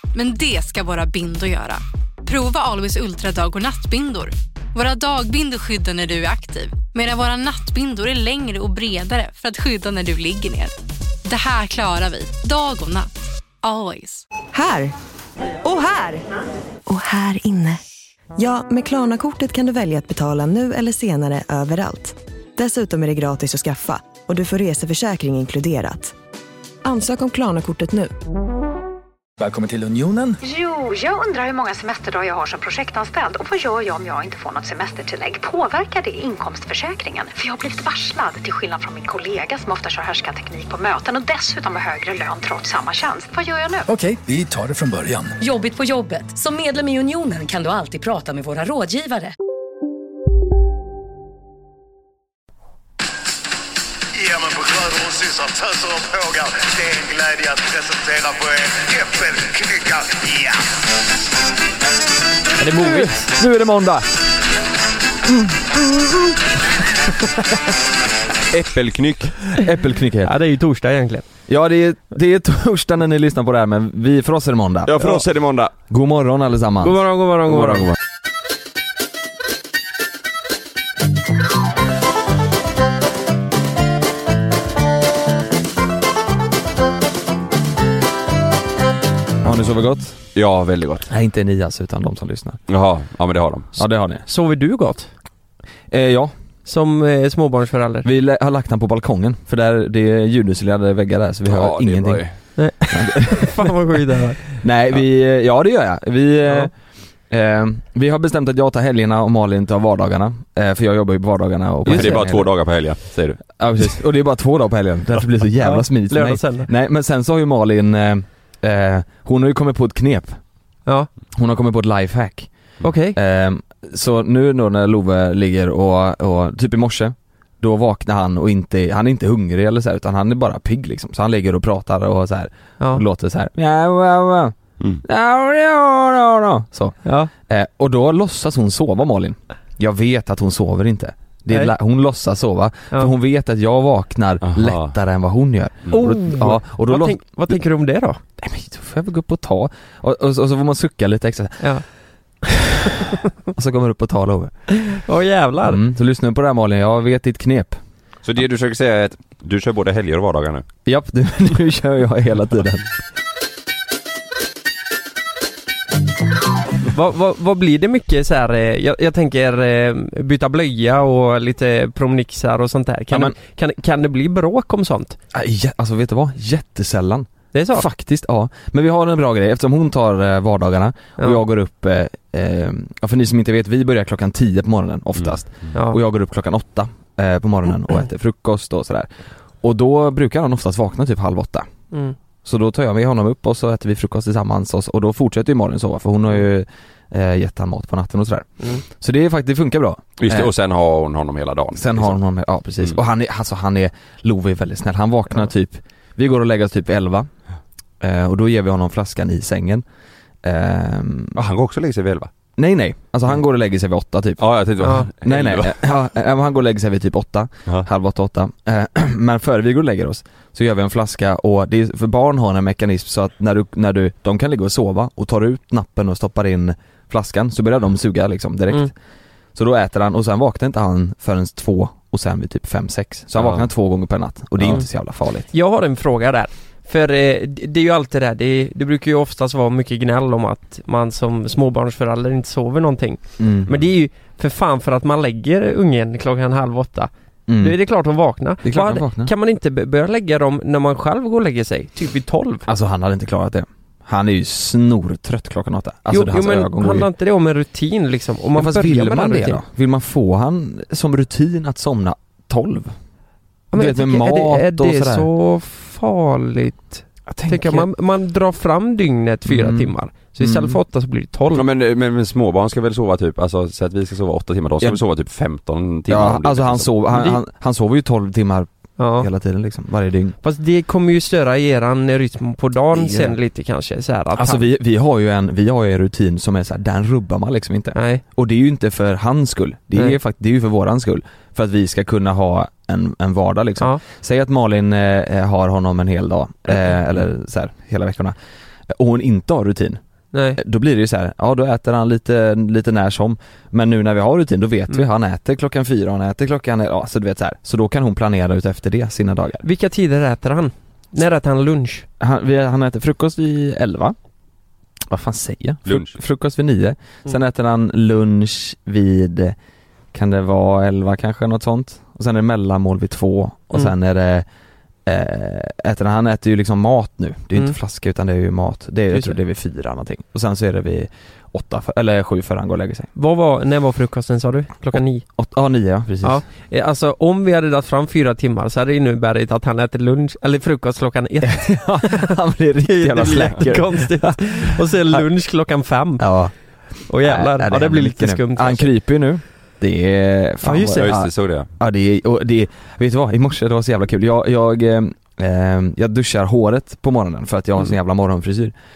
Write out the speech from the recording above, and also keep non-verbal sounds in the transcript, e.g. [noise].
Men det ska våra bindor göra. Prova Always Ultra dag och nattbindor. Våra dagbindor skyddar när du är aktiv medan våra nattbindor är längre och bredare för att skydda när du ligger ner. Det här klarar vi, dag och natt. Always. Här! Och här! Och här inne. Ja, med Klarna-kortet kan du välja att betala nu eller senare överallt. Dessutom är det gratis att skaffa och du får reseförsäkring inkluderat. Ansök om Klarna-kortet nu. Välkommen till Unionen. Jo, jag undrar hur många semesterdagar jag har som projektanställd och vad gör jag om jag inte får något semestertillägg? Påverkar det inkomstförsäkringen? För jag har blivit varslad, till skillnad från min kollega som ofta kör teknik på möten och dessutom har högre lön trots samma tjänst. Vad gör jag nu? Okej, vi tar det från början. Jobbigt på jobbet. Som medlem i Unionen kan du alltid prata med våra rådgivare. Ja men på Gröder och Syssar töser och pågar. Det är en glädje att presentera för er Äppelknyckar. Ja! Är det movie? Nu är det måndag! Äppelknyck. Äppelknyck heter det. Ja, det är ju torsdag egentligen. Ja, det är, det är torsdag när ni lyssnar på det här men vi, för oss är det måndag. Ja, för oss är det måndag. God morgon allesammans. God morgon, god morgon, god morgon. god morgon. Har ni sovit gott? Ja, väldigt gott. Nej, inte Elias utan de som lyssnar. Jaha, ja men det har de. Ja, det har ni. Sover du gott? Eh, ja, Som eh, småbarnsförälder? vi lä- har lagt den på balkongen för där, det är ljudisolerade väggar där så vi hör ja, det är ingenting. bra ju. [laughs] Fan vad skit det här Nej, vi, eh, ja det gör jag. Vi, Ja. eh, eh, vi har bestämt att jag tar helgerna och Malin tar vardagarna. Eh, för jag jobbar ju på vardagarna och på Men det är bara helgerna. två dagar på helgen, säger du. Ja, precis. Och det är bara två dagar på helgen. [laughs] Därför blir det så jävla smidigt för mig. Lördagshelg. Nej men sen så har ju Malin, eh, eh, hon har ju kommit på ett knep. Ja, Hon har kommit på ett lifehack. okej. Mm. Eh, så nu då när Love ligger och, och typ i morse då vaknar han och inte, han är inte hungrig eller så här, utan han är bara pigg liksom. Så han ligger och pratar och så här, och Ja. låter så här. "Ja, ja, ja." Mm. Ja, ja, ja, ja. Så. ja. Eh, och då låtsas hon sova Malin. Jag vet att hon sover inte. Det är Nej. la- hon låtsas sova, Ja. för hon vet att jag vaknar Aha. lättare än vad hon gör. Och då, Oh! ja, och då vad, låt, tänk, vad tänker du om det då? nej, men då får jag väl gå upp och ta. Och, och, så- och så får man sucka lite extra, Ja. [laughs] och så går man upp och tar Love. Åh jävlar. Mm, så lyssna på det här Malin, jag vet ditt knep. Så det du försöker säga är att du kör både helger och vardagar nu? Mm. Japp, nu, [laughs] nu kör jag hela tiden. Vad, vad, vad blir det mycket så här, eh, jag, jag tänker eh, byta blöja och lite promenixar och sånt där. Kan, Ja, men- det, kan, kan det bli bråk om sånt? Ah, jä- Alltså vet du vad? Jättesällan. Det är så? Faktiskt, ja. Men vi har en bra grej, eftersom hon tar eh, vardagarna Ja. och jag går upp, eh, eh, ja, för ni som inte vet, vi börjar klockan 10 på morgonen oftast. Ja. Mm. Och jag går upp klockan åtta eh, på morgonen och äter frukost och sådär. Och då brukar han oftast vakna typ halv åtta. Mm. Så då tar jag med honom upp och så äter vi frukost tillsammans och, så- och då fortsätter ju Malin sova för hon har ju eh, gett han mat på natten och sådär. Mm. Så det är faktiskt, det funkar bra. Just det, Eh. och sen har hon honom hela dagen. Sen har hon honom, ja precis. Mm. Och han är, alltså han är, Love är väldigt snäll. Han vaknar typ, vi går och lägger oss typ 11 eh, och då ger vi honom flaskan i sängen. Ehm, Ja, han går också och lägger sig vid elva. nej nej, alltså han går och lägger sig vid åtta typ. Ja, jag tänkte Ja. Nej nej, elva. eh, ja, eh, han går och lägger sig vid typ åtta. Ja. halv åtta, åtta. Eh, [clears throat] Men före vi går och lägger oss så gör vi en flaska och det är, för barn har en mekanism så att när du, när du, de kan ligga och sova och tar ut nappen och stoppar in flaskan så börjar de suga liksom direkt. Mm. Så då äter han och sen vaknar inte han förrän två och sen vid typ fem, sex. Så han Ja. vaknar två gånger per natt och det är Ja. inte så jävla farligt. Jag har en fråga där. För eh, det det är ju alltid det här, det, det brukar ju oftast vara mycket gnäll om att man som småbarnsförälder inte sover någonting. Mm. Men det är ju för fan för att man lägger ungen klockan halv åtta. Mm. Då är det klart hon vaknar. Det är klart Vad- hon vaknar. Kan man inte b- börja lägga dem när man själv går och lägger sig? Typ vid tolv? Alltså han hade inte klarat det. Han är ju snortrött klockan åtta. Alltså jo, jo hans ögon men går ju... handlar inte det om en rutin liksom? Om man Ja, fast börjar vill man med den det rutinen. då? Vill man få han som rutin att somna tolv? Ja, men Du jag vet, med tänker, är det, är mat och det sådär. så farligt? Jag Tänker man, man drar fram dygnet fyra Mm. timmar. Så istället Mm. för åtta så blir det tolv. Ja, men, men, men småbarn ska väl sova typ, alltså så att vi ska sova åtta timmar, då ska Ja. vi sova typ 15 timmar Ja, om det alltså är han, liksom. sov, han, Det- han, han sover ju 12 timmar ja. hela tiden liksom, varje dygn. Fast det kommer ju störa eran rytm på dagen Ja. sen lite kanske så här att Alltså han- vi, vi har ju en, vi har ju en rutin som är så här, den rubbar man liksom inte. Nej, Och det är ju inte för hans skull, det är, Nej. ju fakt- det är ju för våran skull. För att vi ska kunna ha en, en vardag liksom. Ja. Säg att Malin eh, har honom en hel dag, eh, eller så här, hela veckorna. Och hon inte har rutin. Nej. Då blir det ju så här, ja då äter han lite, lite när som. Men nu när vi har rutin då vet vi, Mm. han äter klockan fyra, han äter klockan, ja så du vet så här. Så då kan hon planera ut efter det sina dagar. Vilka tider äter han? När äter han lunch? Han, vi, han äter frukost vid 11 Vad fan säger jag? Fru- Lunch. Frukost vid 9 Mm. Sen äter han lunch vid Kan det vara 11 kanske, något sånt? Och sen är det mellanmål vid 2 Och Mm. sen är det eh, äter, han- Han äter ju liksom mat nu Det är ju Mm. inte flaska utan det är ju mat det är, Jag Just tror det. det är vid 4 någonting Och sen så är det vid 8, för, eller 7 före han går och lägger sig Vad var, när var frukosten sa du? Klockan nio? Åt- Ja, 9 ja, precis [laughs] Ja. Eh, Alltså om vi hade dragit fram fyra timmar så hade det inneburit att han äter lunch, eller frukost klockan ett. Han blir riktigt jävla det blir slacker jättekonstigt. Och sen lunch klockan fem. Ja, Och jävlar, Nej, ja, det händer blir lite mycket nu. skumt. Han kanske. kryper ju nu Det är, fan Ja, just vad- Ja just det, såg det Ja det är, och det är, vet du vad? I morse det var så jävla kul. Jag, jag, eh, eh, jag duschar håret på morgonen för att jag har en sån jävla morgonfrisyr.